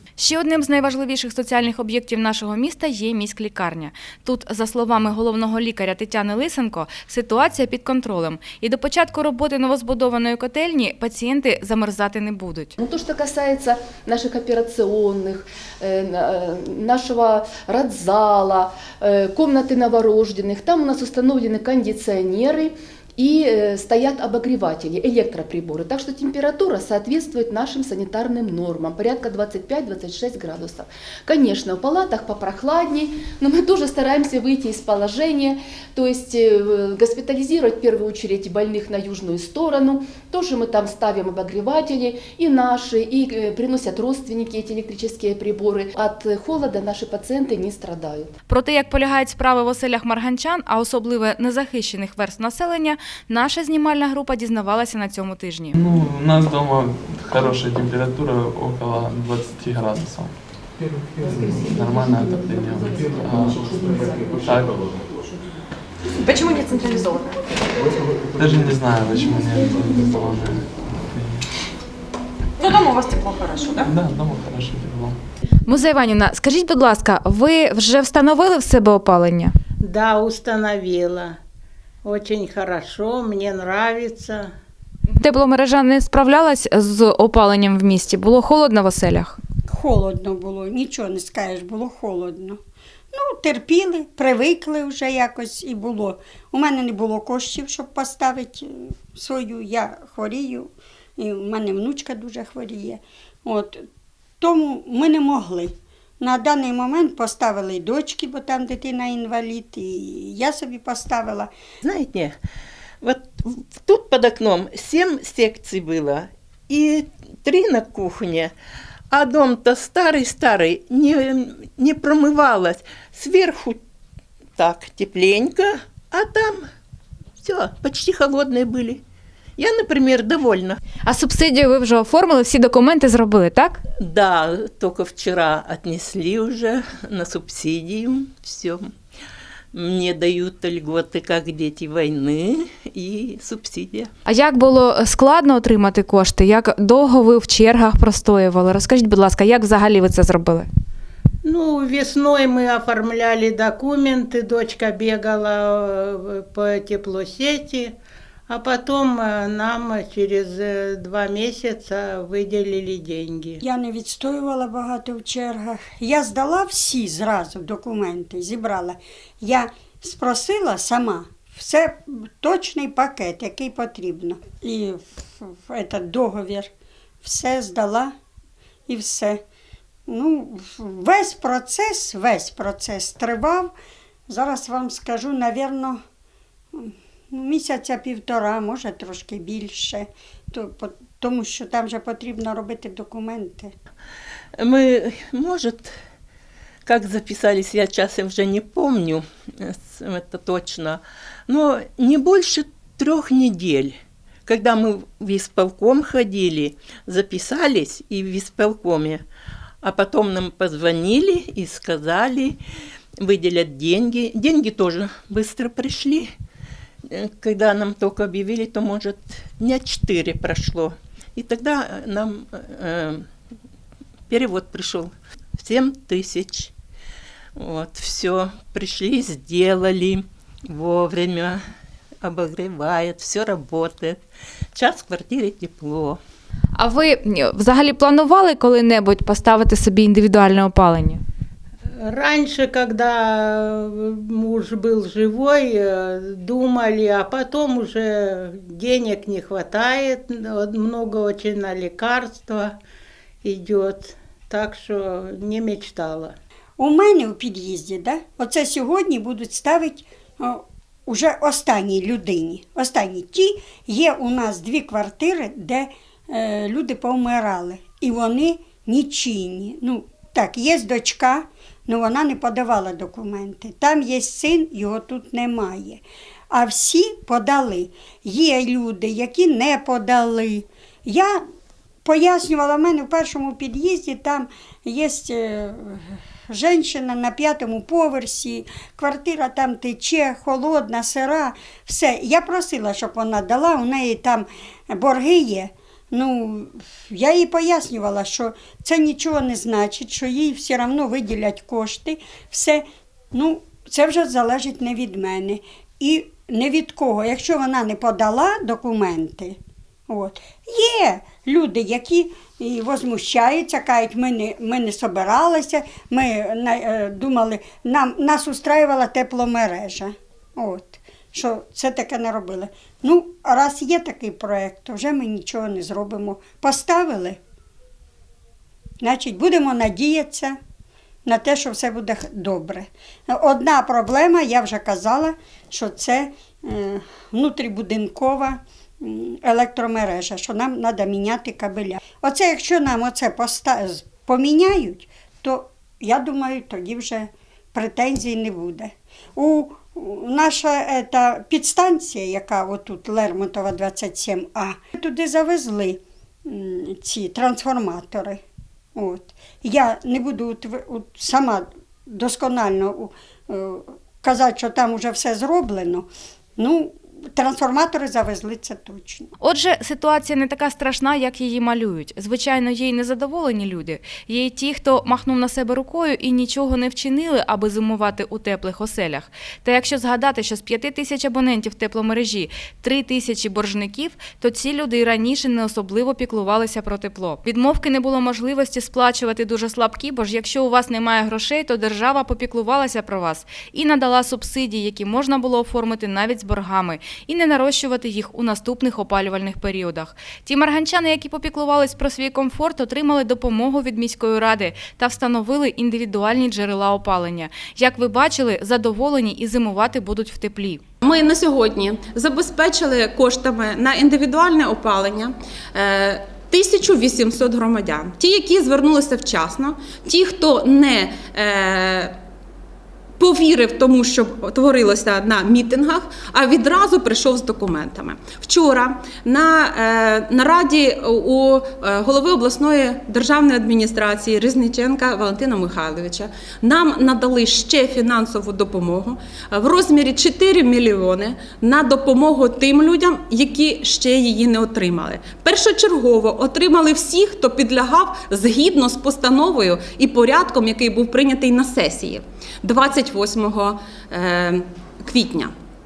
Ще одним з найважливіших соціальних об'єктів нашого міста є міськлікарня. Тут, за словами головного лікаря Тетяни Лисенко, ситуація під контролем. І до початку роботи новозбудованої котельні пацієнти замерзати не будуть. Ну, то, що стосується наших операційних, е, е, нашого радзала, е, кімнати новорождених, там у нас встановлені кондиціонери и э, стоят обогреватели, электроприборы. Так что температура соответствует нашим санитарным нормам, порядка 25-26 градусов. Конечно, в палатах попрохладней, но мы тоже стараемся выйти из положения, то есть э, госпитализировать в первую очередь больных на южную сторону. Тоже мы там ставим обогреватели, и наши, и э, приносят родственники эти электрические приборы. От холода наши пацієнти не страдають. Про те, як полягають справи в оселях Марганчан, а особливо незахищених верст населення, наша знімальна група дізнавалася на цьому тижні. Ну, у нас дома хорошая температура, около 20 градусов. Нормальное отопление. А, так, Почему не централизованно? даже не знаю, почему не централизованное. Ну, дома у вас тепло хорошо, да? Да, дома хорошо тепло. Музей Іванівна, скажіть, будь ласка, ви вже встановили в себе опалення? Да, установила. Очень хорошо, мне нравится. Тепломережа не справлялась з опаленням в місті? Було холодно в оселях? Холодно було, нічого не скажеш, було холодно. Ну, терпіли, привикли вже якось і було. У мене не було коштів, щоб поставити е, свою. Я хворію, і в мене внучка дуже хворіє. От. Тому ми не могли. На даний момент поставили дочки, бо там дитина інвалід, і я собі поставила. Знаєте, вот тут под окном 7 секций было, и три на кухне. А дом-то старый-старый, не, не промывалась. Сверху так тепленько, а там все, почти холодные были. Я, например, довольна. А субсидію ви вже оформили, всі документи зробили, так? Да, только вчора отнесли вже на субсидию. Все. мені дають, льготы, как дети войны и субсидия. А як було е, складно отримати кошти? Як довго ви в чергах простоювали? Розкажіть, будь ласка, як взагалі ви це зробили? Ну, весной мы оформляли документы, дочка бегала э, по теплосети – а потом э, нам э, через э, два місяці виділили деньги. Я не відстоювала багато в чергах. Я здала всі зразу документи, зібрала. Я спросила сама все точний пакет, який потрібно. І этот договір все здала і все. Ну, Весь процес, весь процес тривав. Зараз вам скажу, напевно, місяця півтора, а може трошки більше, тому що там вже потрібно робити документи. Ми, може, как записались, я часом вже не помню, это точно, но не больше трех недель. Когда мы в исполком ходили, записались и в исполкоме, а потом нам позвонили и сказали, выделят деньги. Деньги тоже быстро пришли. когда нам только объявили, то, может, дня четыре прошло. И тогда э, нам э, э перевод пришел. Семь тысяч. Вот, все, пришли, сделали вовремя, обогревает, все работает. Час в квартире тепло. А ви взагалі планували коли-небудь поставити собі індивідуальне опалення? Раньше, когда муж был живой, э, думали, а потом уже денег не хватает, много очень на лекарства идет, так что не мечтала. У мене у під'їзді, да, оце сьогодні будуть ставити о, уже останній людині. Останні ті є у нас дві квартири, де е, люди повмирали. І вони нічийні. Ну, так, є дочка, але вона не подавала документи. Там є син, його тут немає. А всі подали. Є люди, які не подали. Я пояснювала, в мене в першому під'їзді там є е, жінка на п'ятому поверсі, квартира там тече, холодна, сира, все. Я просила, щоб вона дала, у неї там борги є. Ну, я їй пояснювала, що це нічого не значить, що їй все одно виділять кошти. Все, ну, це вже залежить не від мене і не від кого. Якщо вона не подала документи, От. Є люди, які і возмущаються, кажуть, ми не, ми не собиралися, ми е, думали, нам, нас устраювала тепломережа. От. Що це таке не робили. Ну, раз є такий проєкт, то вже ми нічого не зробимо. Поставили. Значить, будемо надіятися на те, що все буде добре. Одна проблема, я вже казала, що це е, внутрібудинкова електромережа, що нам треба міняти кабеля. Оце, якщо нам оце поміняють, то я думаю, тоді вже претензій не буде. У наша ета, підстанція, яка отут Лермонтова 27А, туди завезли ці трансформатори. От. Я не буду сама досконально е, казати, що там вже все зроблено. Ну, трансформатори завезли це точно. Отже, ситуація не така страшна, як її малюють. Звичайно, є й незадоволені люди. Є й ті, хто махнув на себе рукою і нічого не вчинили, аби зимувати у теплих оселях. Та якщо згадати, що з п'яти тисяч абонентів тепломережі три тисячі боржників, то ці люди і раніше не особливо піклувалися про тепло. Відмовки не було можливості сплачувати дуже слабкі, бо ж якщо у вас немає грошей, то держава попіклувалася про вас і надала субсидії, які можна було оформити навіть з боргами, і не нарощувати їх у наступних опалювальних періодах. Ті марганчани, які попіклувались про свій комфорт, отримали допомогу від міської ради та встановили індивідуальні джерела опалення. Як ви бачили, задоволені і зимувати будуть в теплі. Ми на сьогодні забезпечили коштами на індивідуальне опалення. е, 1800 громадян. Ті, які звернулися вчасно, ті, хто не е, повірив тому, що творилося на мітингах, а відразу прийшов з документами. Вчора на е, нараді у е, голови обласної державної адміністрації Різниченка Валентина Михайловича нам надали ще фінансову допомогу в розмірі 4 мільйони на допомогу тим людям, які ще її не отримали. Першочергово отримали всі, хто підлягав згідно з постановою і порядком, який був прийнятий на сесії 28 е, квітня.